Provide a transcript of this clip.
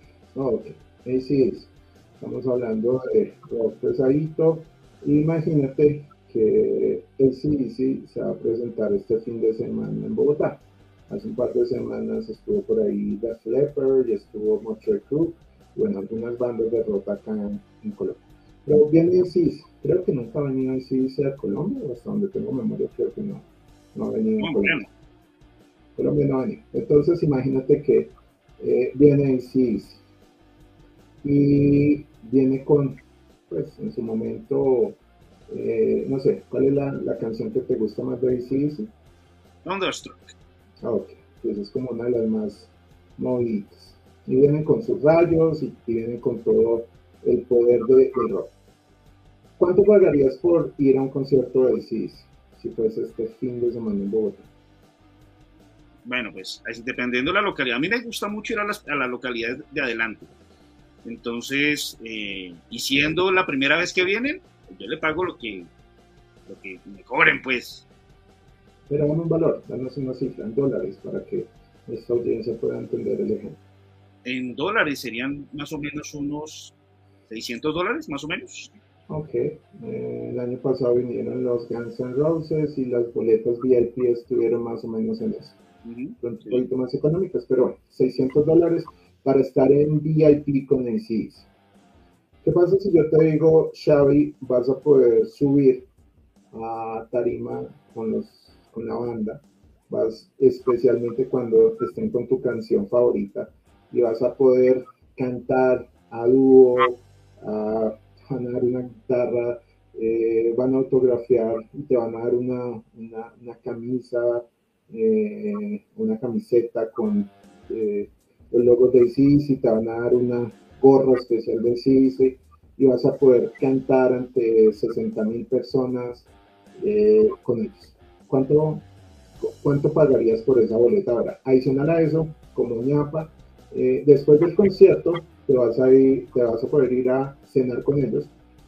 Oh, ok, ACDC. Estamos hablando de rock pesadito. Imagínate que el CDC se va a presentar este fin de semana en Bogotá. Hace un par de semanas estuvo por ahí The Leppard y estuvo Motley Crue, bueno, algunas bandas de rock acá en, Colombia. Pero viene CDC, creo que nunca ha venido CDC a Colombia, hasta donde tengo memoria creo que no, no ha venido a Colombia. Colombia no ha venido. Entonces imagínate que eh, viene CDC y viene con, pues en su momento, eh, no sé, ¿cuál es la, la, canción que te gusta más de ACDC? Thunderstruck. Ah, ok. Pues es como una de las más movidas. Y vienen con sus rayos y, vienen con todo el poder de, del rock. ¿Cuánto pagarías por ir a un concierto de ACDC si fuese este fin de semana en Bogotá? Bueno, pues dependiendo de la localidad. A mí me gusta mucho ir a, a la localidad de adelante. Entonces, eh, y siendo la primera vez que vienen, yo le pago lo que, lo que me cobren, pues. Pero dame un valor, danos una cifra en dólares para que esta audiencia pueda entender el ejemplo. En dólares serían más o menos unos 600 dólares, más o menos. Ok, eh, el año pasado vinieron los Guns N' Roses y las boletas VIP estuvieron más o menos en eso. un poquito más económicas, pero bueno, 600 dólares para estar en VIP con el CIS. ¿Qué pasa si yo te digo, Xavi, vas a poder subir a tarima con, los, con la banda, vas especialmente cuando estén con tu canción favorita y vas a poder cantar a dúo, a ganar una guitarra, eh, van a autografiar y te van a dar una, una, camisa, eh, una camiseta con eh, los logos de y te van a dar una gorra especial de ICIS y vas a poder cantar ante 60 mil personas con ellos. ¿Cuánto, ¿Cuánto pagarías por esa boleta ahora? Adicional a eso, como ñapa, después del concierto te vas, a ir, te vas a poder ir a cenar con ellos